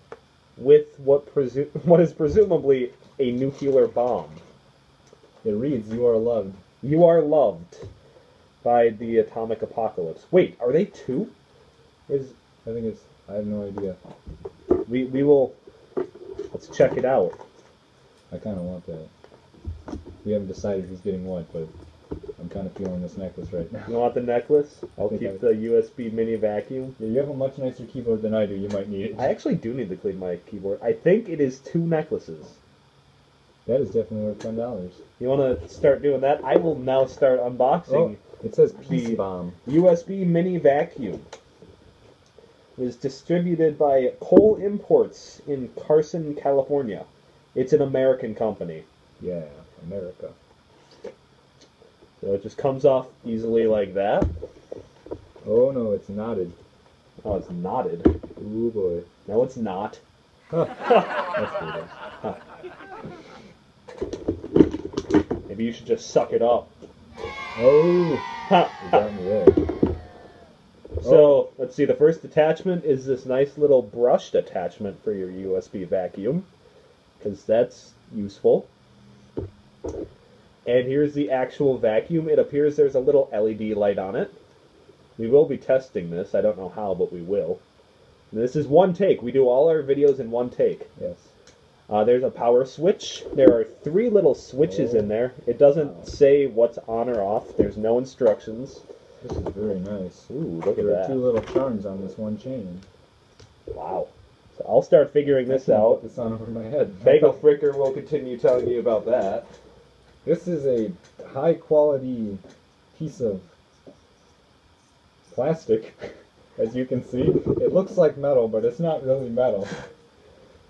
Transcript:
with what presu- what is presumably a nuclear bomb. It reads "You are loved." You are loved by the atomic apocalypse. Wait, are they two? Is I think it's. I have no idea. we we will let's check it out. I kind of want that. We haven't decided who's getting what, but I'm kind of feeling this necklace right now. You want the necklace? I'll keep I- the USB mini vacuum. Yeah, you have a much nicer keyboard than I do. You might need it. I actually do need to clean my keyboard. I think it is two necklaces. That is definitely worth ten dollars. You want to start doing that? I will now start unboxing. Oh, it says Peace Bomb USB Mini Vacuum is distributed by Cole Imports in Carson, California. It's an American company, Yeah, America. So it just comes off easily like that. Oh no, it's knotted. Oh, it's knotted. Ooh boy. No, it's not. Brutal. Maybe you should just suck it up. Oh, Ha, you ha. got me there. So oh. let's see. The first attachment is this nice little brushed attachment for your USB vacuum, because that's useful. And here's the actual vacuum. It appears there's a little LED light on it. We will be testing this. I don't know how, but we will. And this is one take. We do all our videos in one take. Yes. Uh, there's a power switch. There are three little switches in there. It doesn't Wow. say what's on or off. There's no instructions. This is very nice. Ooh, look at There are that. two little charms on this one chain. Wow. So I'll start figuring this out. Put this on over my head. Bagel Fricker will continue telling you about that. This is a high quality piece of plastic, as you can see. It looks like metal, but it's not really metal.